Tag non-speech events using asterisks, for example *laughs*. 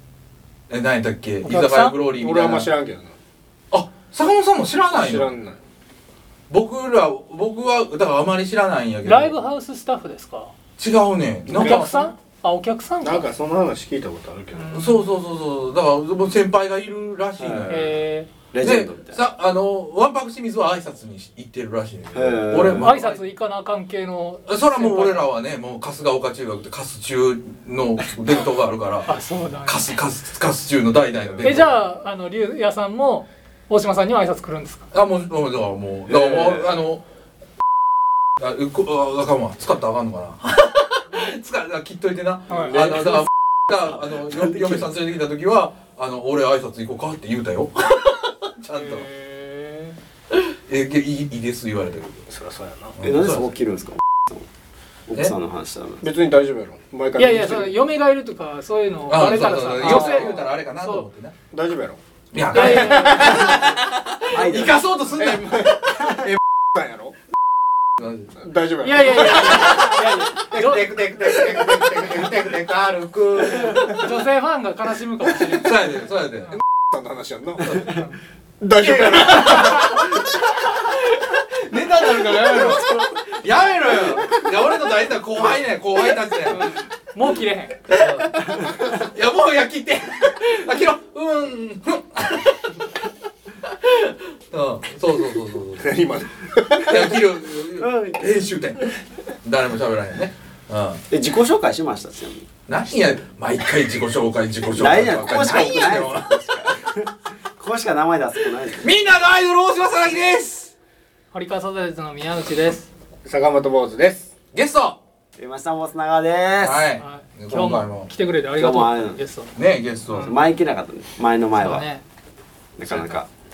え何やったっけ居お酒客さ屋んグローリーみ俺たはあいんなま知らんけどなあ坂本さんも知らない知らのんない僕ら僕はだからあまり知らないんやけどライブハウススタッフですか違うねなおん客かさんあお客さんなんかそんな話聞いたことあるけどうんそうそうそうそうだからもう先輩がいるらしいのよ、はいえレジェンドみたでいなさあのワンパク清水は挨拶にし行ってるらしいねへー俺ーも挨拶行かな関係のそらもう俺らはねもう春日丘中学って春中の伝統があるからあそうだね春春春中の代々の伝統えじゃああの龍也さんも大島さんには挨拶来るんですかあもうもうだからもうだからもう、えーあのあうこあかんわ使ったらあかんのかな *laughs* 使っ切っといてな、はいあのだからがあのよ嫁さん連れてきた時はあの俺挨拶行こうかって言うたよちゃんとへえけいいいいです言われたけどそりゃそうやなえなんでそこ切るんですか奥さんの話したら別に大丈夫やろ毎ー回いやいやその嫁がいるとかそういうのああれからさそうそう寄そう寄せせ言うたらあれかなと思ってね大丈夫やろいやいやいやいや生かそうとすんなよ *laughs* さんやろ大丈夫いややいやいやいやテクテクテクテクテクテクテクテク歩く女女性ファンが悲しむかもしれないそうやでそうやでろさんの話やんな大丈夫やろネタになるからやめろやめろよいや俺の大事な後輩ね後輩たちねもう切れへんいやもう焼きってあ切ろううんうんそうそうそうそうそう何今のいや切る編集点誰も喋らへんねうんえ自己紹介しましたちなみに何や毎回自己紹介自己紹ない介やんここしか何やねんないここしか名前出すこないですみんなのアイドル大島さなきです堀川サザエズの宮内です坂本坊主ですゲストえましたもつながですはいはい今今日回もも来てくれてありがと今日も会えうるゲストねゲスト前行けなかったね前の前そうはねなかなか